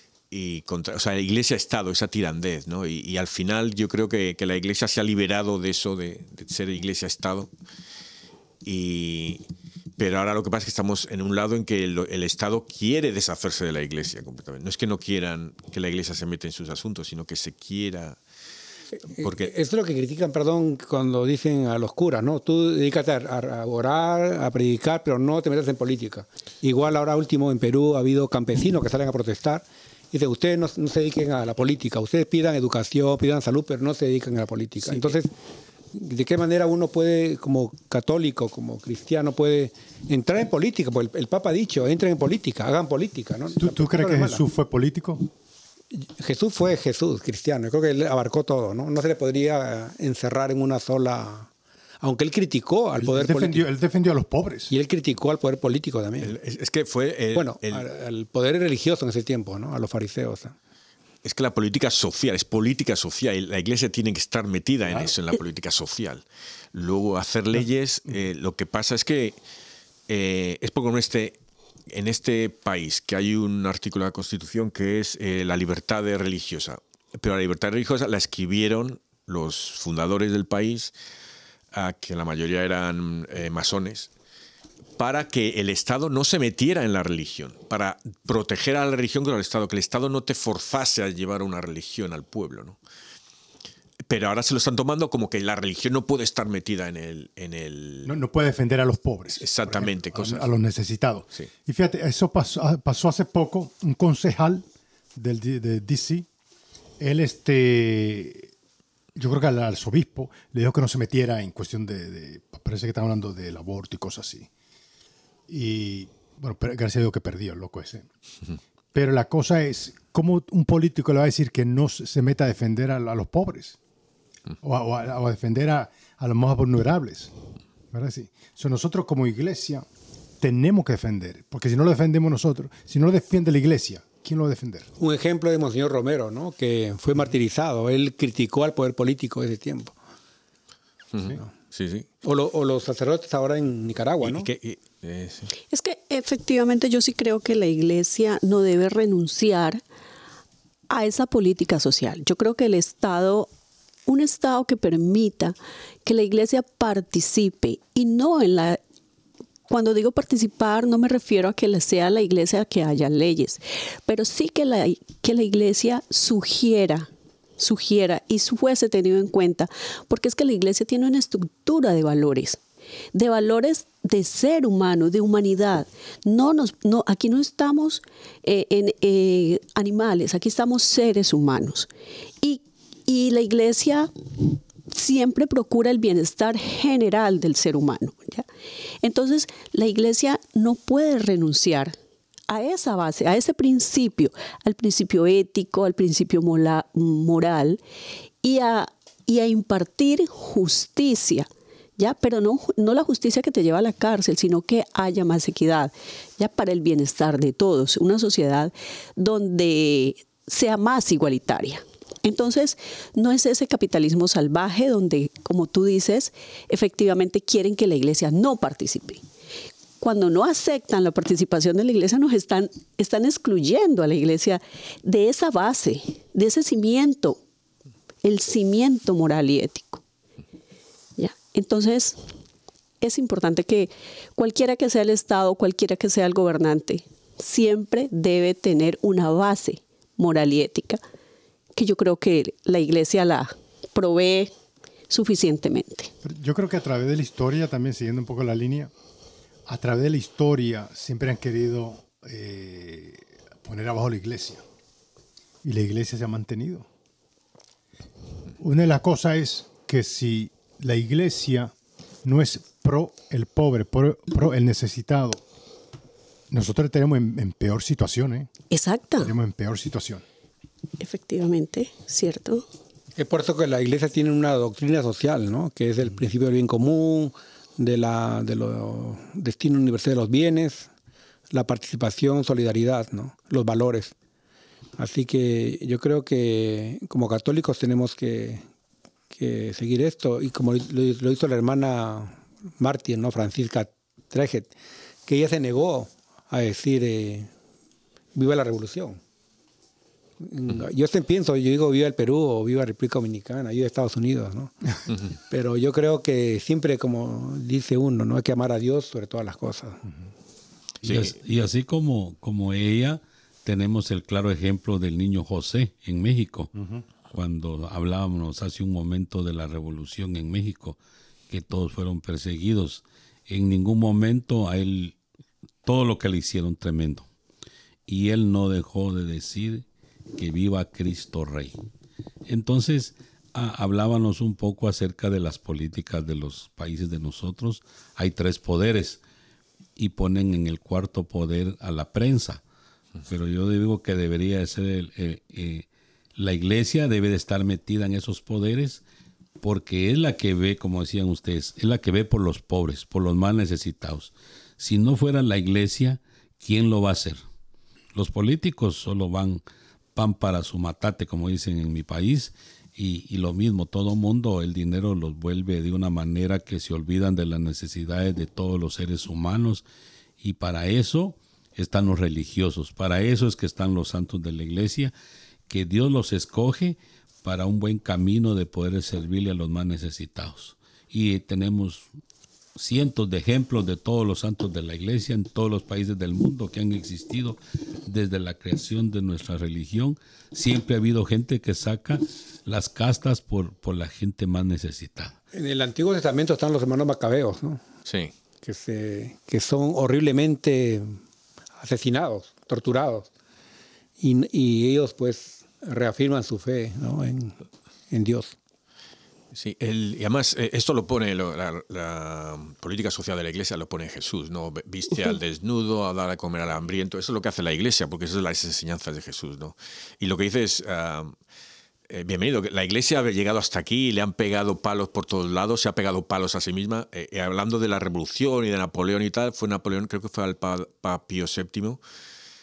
Y contra, o sea, iglesia-estado, esa tirandez, ¿no? Y, y al final yo creo que, que la iglesia se ha liberado de eso, de, de ser iglesia-estado. Y, pero ahora lo que pasa es que estamos en un lado en que el, el Estado quiere deshacerse de la Iglesia completamente. No es que no quieran que la Iglesia se meta en sus asuntos, sino que se quiera. Porque Esto es lo que critican, perdón, cuando dicen a los curas, ¿no? Tú dedícate a, a orar, a predicar, pero no te metas en política. Igual ahora último en Perú ha habido campesinos que salen a protestar. Dice, ustedes no, no se dediquen a la política, ustedes pidan educación, pidan salud, pero no se dedican a la política. Entonces, ¿de qué manera uno puede, como católico, como cristiano, puede entrar en política? Porque el, el Papa ha dicho, entren en política, hagan política, ¿no? ¿Tú, crees no que. Jesús fue político? Jesús fue Jesús, cristiano. Yo creo que él abarcó todo, ¿no? No se le podría encerrar en una sola. Aunque él criticó al Él poder defendió, político. él defendió a los pobres. Y él criticó al poder político también. el- es, que fue. el- bueno, el- al, al poder religioso en ese tiempo, ¿no? A los fariseos. ¿no? Es que la política social es política social y la Iglesia tiene que estar metida en eso, en la política social. Luego, hacer leyes, eh, lo que pasa es que eh, es porque en este, en este país que hay un artículo de la Constitución que es eh, la libertad de religiosa. Pero la libertad religiosa la escribieron los fundadores del país, ah, que la mayoría eran masones, para que el Estado no se metiera en la religión, para proteger a la religión con el Estado, que el Estado no te forzase a llevar una religión al pueblo. ¿no? Pero ahora se lo están tomando como que la religión no puede estar metida en el... En el No, no puede defender a los pobres. Exactamente, ejemplo, cosas- a, a los necesitados. Sí. Y fíjate, eso pasó, ah, pasó hace poco. Un concejal del, de DC, él, este, yo creo que al arzobispo le dijo que no se metiera en cuestión de, de- parece que están hablando del aborto y cosas así. Y bueno, pero gracias a Dios que perdió el loco ese. Pero la cosa es, ¿cómo un político le va a decir que no se meta a defender a, a los pobres? O a, o a- o a defender a, a los más vulnerables. ¿Verdad? Sí. So, nosotros como iglesia tenemos que defender, porque si no lo defendemos nosotros, si no lo defiende la iglesia, ¿quién lo va a defender? Un ejemplo de Monseñor Romero, ¿no? Que fue martirizado. Él criticó al poder político de ese tiempo. Sí, sí. O, lo- o los sacerdotes ahora en Nicaragua, ¿no? y que- Es que efectivamente yo sí creo que la iglesia no debe renunciar a esa política social. Yo creo que el Estado, un Estado que permita que la iglesia participe y no en la... Cuando digo participar no me refiero a que sea la iglesia que haya leyes, pero sí que la, que la iglesia sugiera sugiera y fuese tenido en cuenta, porque es que la iglesia tiene una estructura de valores, de valores de ser humano, de humanidad. No nos, no, aquí no estamos eh, en eh, animales, aquí estamos seres humanos. Y Y la iglesia siempre procura el bienestar general del ser humano. ¿ya? Entonces, la iglesia no puede renunciar a esa base, a ese principio, al principio ético, al principio moral y a, y a impartir justicia. ¿Ya? Pero no, no la justicia que te lleva a la cárcel, sino que haya más equidad, ya para el bienestar de todos, una sociedad donde sea más igualitaria. Entonces, no es ese capitalismo salvaje donde, como tú dices, efectivamente quieren que la iglesia no participe. Cuando no aceptan la participación de la iglesia, nos están, están excluyendo a la iglesia de esa base, de ese cimiento, el cimiento moral y ético. Entonces, es importante que cualquiera que sea el Estado, cualquiera que sea el gobernante, siempre debe tener una base moral y ética que yo creo que la iglesia la provee suficientemente. Yo creo que a través de la historia, también siguiendo un poco la línea, a través de la historia siempre han querido eh, poner abajo la iglesia. Y la iglesia se ha mantenido. Una de las cosas es que si la iglesia no es pro el pobre, pro, pro el necesitado, nosotros tenemos en, en peor situación, ¿eh? Exacta, Tenemos en peor situación. efectivamente, ¿cierto? Es por eso que la iglesia tiene una doctrina social, ¿no? que es el principio del bien común, de la de lo destino universal de los bienes, la participación, solidaridad, ¿no? los valores. Así que yo creo que como católicos tenemos que, que seguir esto, y como lo, lo hizo la hermana mártir, ¿no? Francisca Trejet, que ella se negó a decir eh, viva la revolución. Yo siempre pienso, yo digo viva el Perú o viva República Dominicana, viva Estados Unidos, ¿no? Pero yo creo que siempre, como dice uno, no hay que amar a Dios sobre todas las cosas. Y, as- y así como, como ella, tenemos el claro ejemplo del niño José en México. Cuando hablábamos hace un momento de la revolución en México, que todos fueron perseguidos, en ningún momento a él, todo lo que le hicieron tremendo. Y él no dejó de decir que viva Cristo Rey. Entonces, hablábamos un poco acerca de las políticas de los países de nosotros. Hay tres poderes y ponen en el cuarto poder a la prensa. Pero yo digo que debería de ser el- eh, la iglesia debe de estar metida en esos poderes porque es la que ve, como decían ustedes, es la que ve por los pobres, por los más necesitados. Si no fuera la iglesia, ¿quién lo va a hacer? Los políticos solo van pan para su matate, como dicen en mi país, y, y lo mismo, todo mundo el dinero los vuelve de una manera que se olvidan de las necesidades de todos los seres humanos, y para eso están los religiosos, para eso es que están los santos de la iglesia, que Dios los escoge para un buen camino de poder servirle a los más necesitados. Y tenemos cientos de ejemplos de todos los santos de la iglesia en todos los países del mundo que han existido desde la creación de nuestra religión. Siempre ha habido gente que saca las castas por, por la gente más necesitada. En el Antiguo Testamento están los hermanos macabeos, ¿no? Sí. que, se, que son horriblemente asesinados, torturados. Y, y ellos pues reafirman su fe ¿no? en, en Dios. Sí, el- y además eh, esto lo pone lo- la, la política social de la iglesia lo pone Jesús, no viste al desnudo, a dar a comer al hambriento, eso es lo que hace la iglesia, porque esas son las enseñanzas de Jesús, ¿no? Y lo que dice es ah, eh, bienvenido, la iglesia ha llegado hasta aquí, le han pegado palos por todos lados, se ha pegado palos a sí misma. Eh, hablando de la revolución y de Napoleón y tal, fue Napoleón, creo que fue al Papa Pío VII,